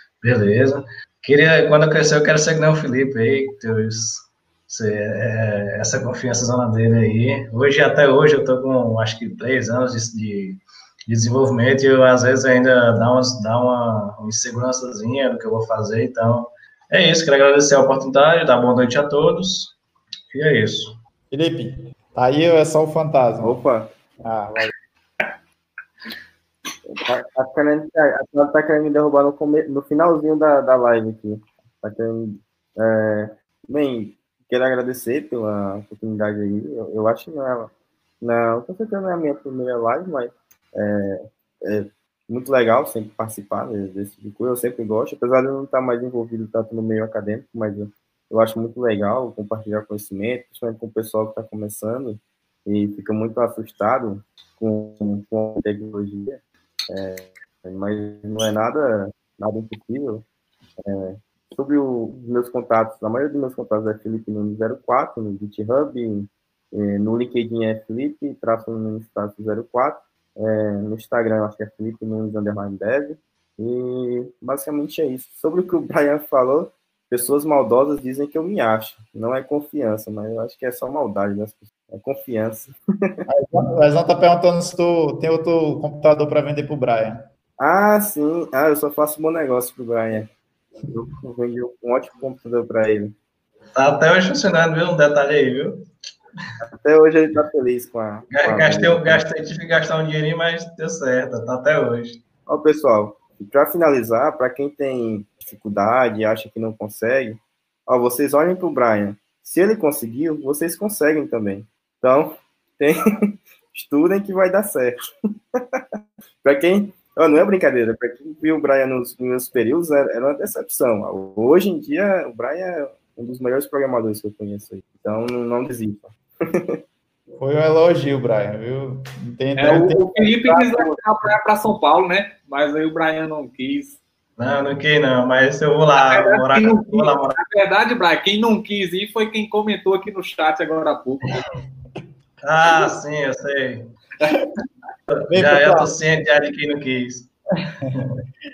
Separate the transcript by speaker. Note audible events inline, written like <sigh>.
Speaker 1: Beleza. Queria, quando eu crescer, eu quero ser que nem o Felipe aí, teus é, essa confiança zona dele aí. Hoje, até hoje, eu tô com, acho que, três anos de, de, desenvolvimento e eu, às vezes, ainda dá, umas, dá uma, uma insegurançazinha do que eu vou fazer. Então, é isso. Quero agradecer a oportunidade, dar boa noite a todos. E é isso.
Speaker 2: Felipe, tá aí ou é só o fantasma?
Speaker 3: Opa! Ah, valeu. Tá, tá, querendo, tá, tá querendo me derrubar no, come, no finalzinho da, da live aqui. Tá querendo, é, bem, quero agradecer pela oportunidade aí. Eu, eu acho que não é, não, com certeza não é a minha primeira live, mas é, é muito legal sempre participar desse tipo. Eu sempre gosto, apesar de eu não estar mais envolvido tanto no meio acadêmico, mas eu, eu acho muito legal compartilhar conhecimento, principalmente com o pessoal que está começando e fica muito assustado com, com a tecnologia. É, mas não é nada, nada impossível. É, sobre os meus contatos, a maioria dos meus contatos é Felipe Nunes 04 no GitHub, é, no LinkedIn é Felipe, traço Nunes traço 04, é, no Instagram acho que é Felipe Nunes underline dev, e basicamente é isso. Sobre o que o <laughs> Brian falou, pessoas maldosas dizem que eu me acho, não é confiança, mas eu acho que é só maldade das pessoas, é confiança. <laughs>
Speaker 2: O Ezão tá perguntando se tu tem outro computador para vender pro Brian.
Speaker 3: Ah, sim, ah, eu só faço bom negócio pro Brian. Eu vendi um ótimo computador para ele.
Speaker 1: Tá até hoje funcionando, viu? Um detalhe aí, viu?
Speaker 3: Até hoje ele tá feliz com a. Com
Speaker 1: a gastei, a... gastei, tive que gastar um dinheirinho, mas deu certo, tá até hoje.
Speaker 3: Ó, pessoal, para finalizar, para quem tem dificuldade acha que não consegue, ó, vocês olhem para o Brian. Se ele conseguiu, vocês conseguem também. Então, <laughs> tem... estudem que vai dar certo. <laughs> para quem Oh, não é brincadeira, para quem viu o Brian nos meus períodos, era, era, uma decepção. Hoje em dia, o Brian é um dos melhores programadores que eu conheço. Aí. Então, não, desista. <laughs>
Speaker 2: Foi um elogio, Brian, viu?
Speaker 4: Entendo, é, o, o Felipe quis levar para São Paulo, né? Mas aí o Brian não quis.
Speaker 1: Não, não quis não, mas eu vou lá, verdade, morar,
Speaker 4: vou lá morar. Na verdade, Brian, quem não quis ir foi quem comentou aqui no chat agora há pouco.
Speaker 1: ah, sim, eu sei. <laughs> Bem, já pessoal. ciente já de quem não quis.